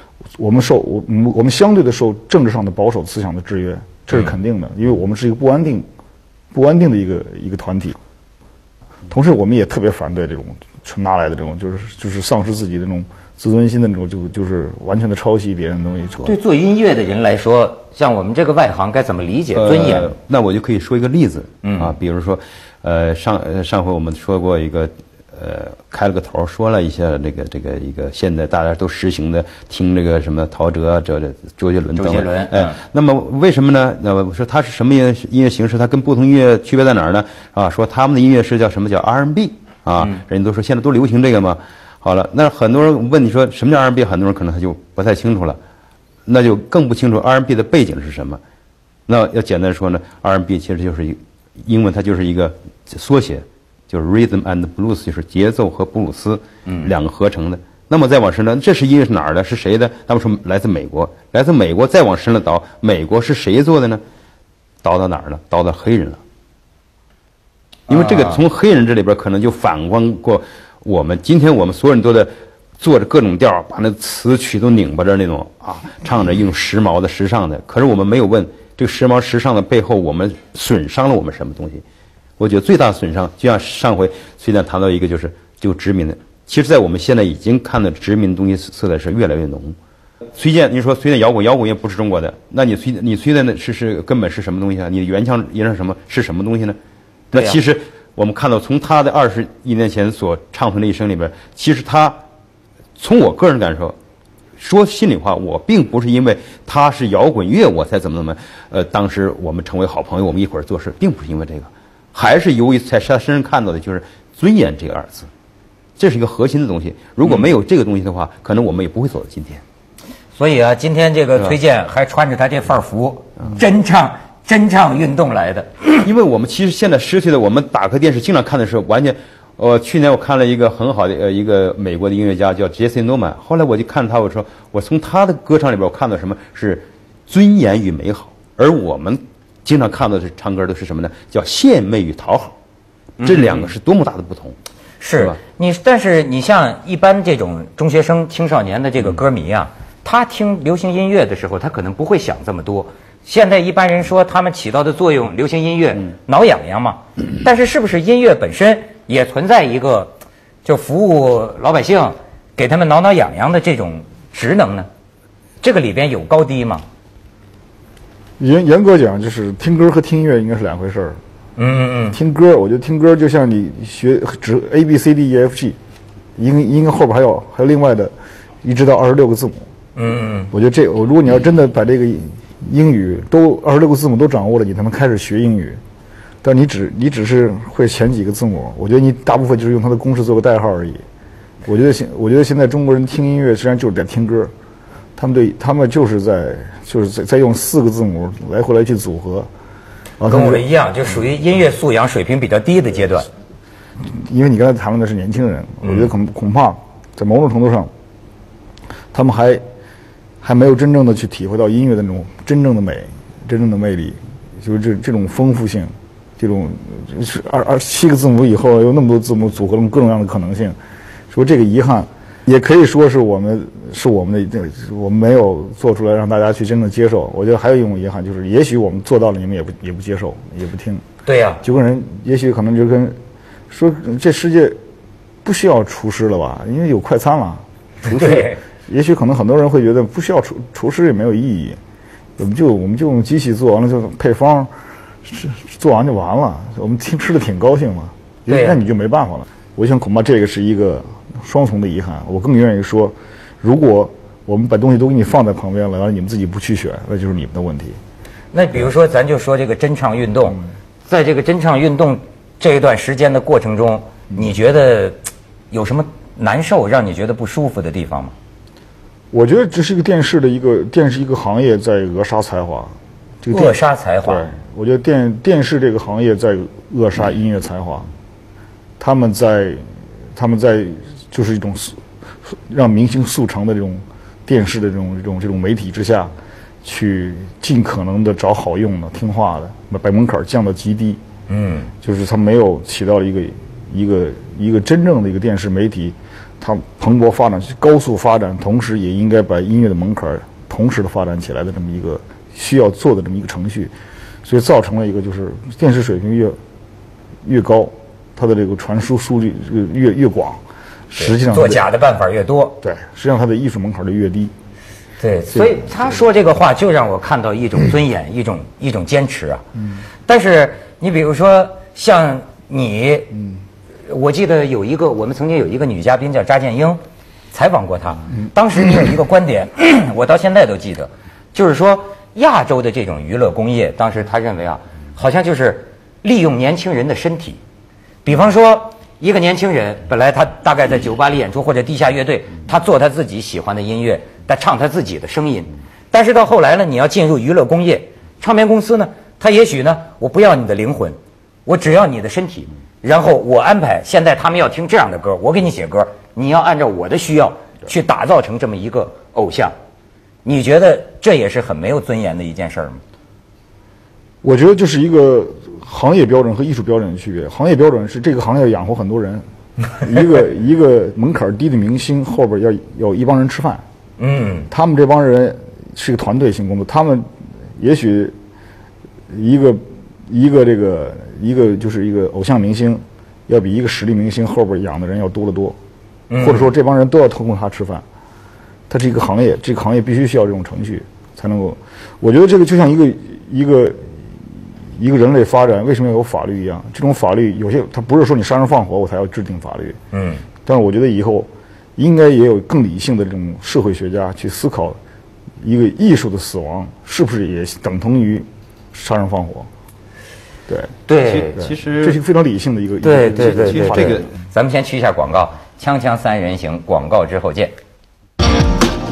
我们受我我们相对的受政治上的保守思想的制约，这是肯定的，因为我们是一个不安定、不安定的一个一个团体。同时，我们也特别反对这种。纯拿来的这种，就是就是丧失自己的那种自尊心的那种，就就是完全的抄袭别人的东西。对做音乐的人来说，像我们这个外行该怎么理解尊严？那我就可以说一个例子，啊，比如说，呃，上上回我们说过一个，呃，开了个头，说了一下这个这个一个现在大家都实行的听这个什么陶喆、这周杰伦等等。哎，那么为什么呢？那我说他是什么音乐音乐形式？他跟不同音乐区别在哪儿呢？啊，说他们的音乐是叫什么叫 R&B。啊，人家都说现在都流行这个嘛。好了，那很多人问你说什么叫 R&B，很多人可能他就不太清楚了，那就更不清楚 R&B 的背景是什么。那要简单说呢，R&B 其实就是一英文，它就是一个缩写就是 rhythm and blues，就是节奏和布鲁斯，嗯，两个合成的。那么再往深了，这是音乐是哪儿的？是谁的？他们说来自美国，来自美国。再往深了倒，美国是谁做的呢？倒到哪儿了？倒到黑人了。因为这个从黑人这里边可能就反观过我们，今天我们所有人都在做着各种调，把那词曲都拧巴着那种啊，唱着一种时髦的、时尚的。可是我们没有问这个时髦时尚的背后，我们损伤了我们什么东西？我觉得最大的损伤，就像上回崔健谈到一个，就是就殖民的。其实，在我们现在已经看到殖民东西色彩是越来越浓。崔健，你说崔健摇滚，摇滚也不是中国的，那你崔你崔健的是是根本是什么东西啊？你的原腔原是什么？是什么东西呢？那其实我们看到，从他的二十一年前所唱出的一生里边，其实他从我个人感受，说心里话，我并不是因为他是摇滚乐我才怎么怎么，呃，当时我们成为好朋友，我们一块儿做事，并不是因为这个，还是由于在他身上看到的就是尊严这个二字。这是一个核心的东西，如果没有这个东西的话，可能我们也不会走到今天。所以啊，今天这个崔健还穿着他这范儿服，真唱真唱运动来的。因为我们其实现在失去了，我们打开电视经常看的时候完全。呃，去年我看了一个很好的呃一个美国的音乐家叫杰森·诺曼，后来我就看他，我说我从他的歌唱里边我看到什么是尊严与美好，而我们经常看到的唱歌的是什么呢？叫献媚与讨好，这两个是多么大的不同。是你，但是你像一般这种中学生、青少年的这个歌迷啊，他听流行音乐的时候，他可能不会想这么多。现在一般人说他们起到的作用，流行音乐挠痒痒嘛。但是是不是音乐本身也存在一个就服务老百姓、给他们挠挠痒痒的这种职能呢？这个里边有高低吗？严严格讲，就是听歌和听音乐应该是两回事儿。嗯嗯嗯，听歌，我觉得听歌就像你学只 A B C D E F G，音音后边还有还有另外的，一直到二十六个字母。嗯嗯，我觉得这，我如果你要真的把这个英语都二十六个字母都掌握了，你才能开始学英语。但你只你只是会前几个字母，我觉得你大部分就是用它的公式做个代号而已。我觉得现我觉得现在中国人听音乐实际上就是在听歌，他们对他们就是在就是在在用四个字母来回来去组合。跟我们一样，就属于音乐素养水平比较低的阶段。因为你刚才谈论的是年轻人，我觉得恐恐怕在某种程度上，他们还还没有真正的去体会到音乐的那种真正的美、真正的魅力，就是这这种丰富性，这种是二二七个字母以后有那么多字母组合了各种各样的可能性，说这个遗憾。也可以说是我们是我们的这我们没有做出来让大家去真正接受。我觉得还有一种遗憾，就是也许我们做到了，你们也不也不接受，也不听。对呀，就跟人，也许可能就跟说这世界不需要厨师了吧？因为有快餐了。厨师，也许可能很多人会觉得不需要厨厨师也没有意义，我们就我们就用机器做完了就配方，是做完就完了。我们听吃的挺高兴嘛。对，那你就没办法了。我想恐怕这个是一个。双重的遗憾，我更愿意说，如果我们把东西都给你放在旁边了，然后你们自己不去选，那就是你们的问题。那比如说，咱就说这个真唱运动，在这个真唱运动这一段时间的过程中，你觉得有什么难受，让你觉得不舒服的地方吗？我觉得这是一个电视的一个电视一个行业在扼杀才华，这个扼杀才华。对，我觉得电电视这个行业在扼杀音乐才华，他们在他们在。就是一种速让明星速成的这种电视的这种这种这种媒体之下，去尽可能的找好用的、听话的，把门槛降到极低。嗯，就是它没有起到了一个一个一个真正的一个电视媒体，它蓬勃发展、高速发展，同时也应该把音乐的门槛同时的发展起来的这么一个需要做的这么一个程序，所以造成了一个就是电视水平越越高，它的这个传输速率越越广。实际上，做假的办法越多，对，实际上他的艺术门槛就越低。对，所以他说这个话就让我看到一种尊严，一种一种坚持啊。嗯。但是你比如说像你，嗯，我记得有一个我们曾经有一个女嘉宾叫扎建英，采访过她。嗯。当时你有一个观点，我到现在都记得，就是说亚洲的这种娱乐工业，当时他认为啊，好像就是利用年轻人的身体，比方说。一个年轻人，本来他大概在酒吧里演出或者地下乐队，他做他自己喜欢的音乐，他唱他自己的声音。但是到后来呢，你要进入娱乐工业，唱片公司呢，他也许呢，我不要你的灵魂，我只要你的身体，然后我安排。现在他们要听这样的歌，我给你写歌，你要按照我的需要去打造成这么一个偶像。你觉得这也是很没有尊严的一件事儿吗？我觉得这是一个行业标准和艺术标准的区别。行业标准是这个行业养活很多人，一个一个门槛低的明星后边要要一帮人吃饭。嗯，他们这帮人是个团队性工作，他们也许一个一个这个一个就是一个偶像明星，要比一个实力明星后边养的人要多得多，或者说这帮人都要通过他吃饭。它是一个行业，这个行业必须需要这种程序才能够。我觉得这个就像一个一个一个人类发展为什么要有法律一样，这种法律有些它不是说你杀人放火我才要制定法律。嗯。但是我觉得以后应该也有更理性的这种社会学家去思考，一个艺术的死亡是不是也等同于杀人放火？对对，其实这是非常理性的一个。对对对，其实这个咱们先去一下广告，锵锵三人行，广告之后见。